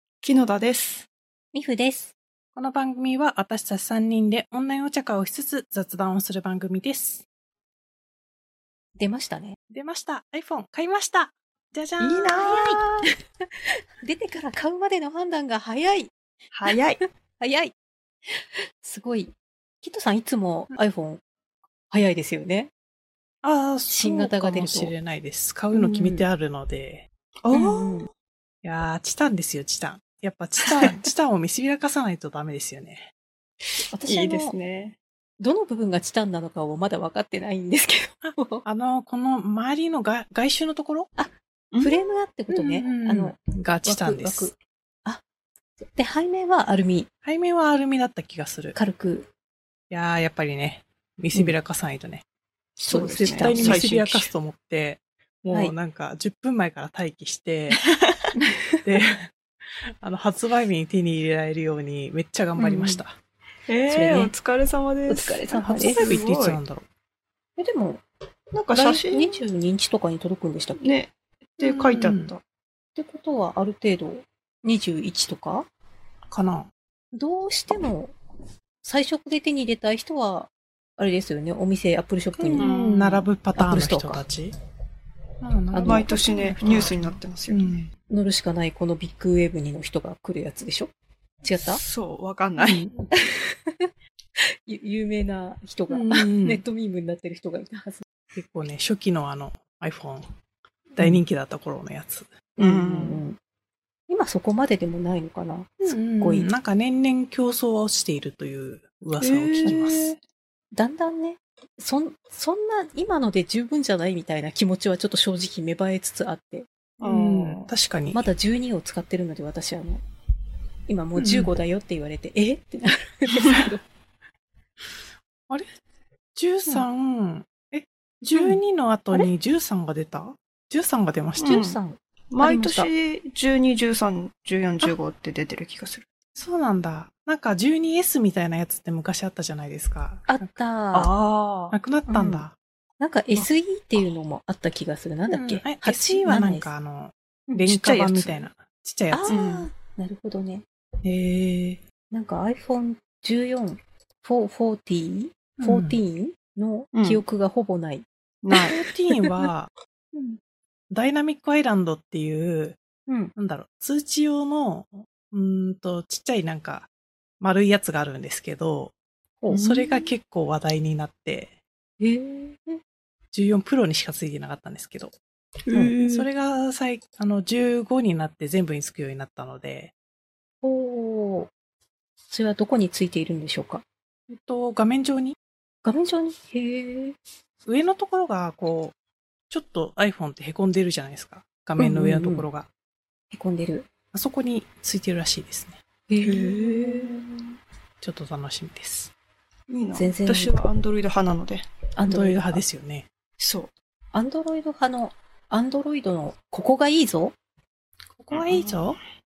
木野田です。ミフです。この番組は私たち3人でオンラインお茶会をしつつ雑談をする番組です。出ましたね。出ました。iPhone 買いました。じゃじゃーん。ー出てから買うまでの判断が早い。早い。早い。すごい。キットさんいつも iPhone 早いですよね。 ああ、新型が出るとそうかもしれないです。買うの決めてあるので。おうんーいやー、チタンですよ、チタン。やっぱチタン、チタンを見せびらかさないとダメですよね。私いはいですもうね。どの部分がチタンなのかをまだ分かってないんですけど。あの、この周りのが外周のところフレームがってことね。うんあの、がチタンで枠す。。枠あ、で、背面はアルミ、背面はアルミだった気がする。軽く。いやー、やっぱりね、見せびらかさないとね。そうですね絶対に見最せびらかすと思って、はもういなんか10分前から待機 して、で、あの、発売日に手に入れられるようにめっちゃ頑張りました。それえねー、お疲れ様おです。疲れ様発売です。日っていつなんだろえでも、なんか来写真22日とかに届くんでしたっけね、って書いてあっうた。ってことはある程度21とかうかなどうしても最初で手に入れたい人はあれですよねお店アップルショップうに、ん、並ぶパターンの人たち。うん並ぶ毎年ね、ニュースになってますうよね。ん乗るしかないこのビッグウェーブにの人が来るやつでしょ違ったそう、わかんない。ゆ有名な人が、うんネットミームになってる人がいたはず、結構ね、初期のあの iPhone、大人気だった頃のやつ。うんん今そこまででもないのかなすっごい、うんなんか年々競争は落ちているという噂を聞きます。えーだんだんねそんそんな今ので十分じゃないみたいな気持ちはちょっと正直芽生えつつあってあーうん、確かに。まだ12を使ってるので私はもう、今もううんう15んだよって言われて、えってなるんですけど。 13、え、12の後に13が出た ?13 が出ました、うん13、毎年、12、13、14、15って出てる気がする。そうなんだ。なんか 12S みたいなやつって昔あったじゃないですか。あったー。あなくなったんだ。なんか SE っていうのもあった気がする。なんだっけ、うんえ、八 SE はなんかあの、ー廉価版みたい。な。ちっちゃいあやつ。あー、なるほどね。へえ。なんか iPhone14、440?14、うん。 14の記憶がほぼない。 ない。 14は、うん。ダイナミックアイランドっていう、うん。なんだろう、通知用の、うーんと、ちっちゃいなんか、丸いやつがあるんですけど、うんそれが結構話題になって、えー、 14プロにしかついてなかったんですけど、うんそれが最、あの、15になって全部につくようになったので、おーそれはどこについているんでしょうかえっと、画面上に、画面上にへー上のところが、こう、ちょっと iPhone って凹んでるじゃないですか。画面の上のところが。へこんでる。あそこについてるらしいですね。へちょっと楽しみです。いいな。全然私はアンドロイド派なので。アアンンドドロロイイド派ド派でです。すよね。そう。アンドロイド派の、アンドロイドのここがいいぞ。ここはいいぞ。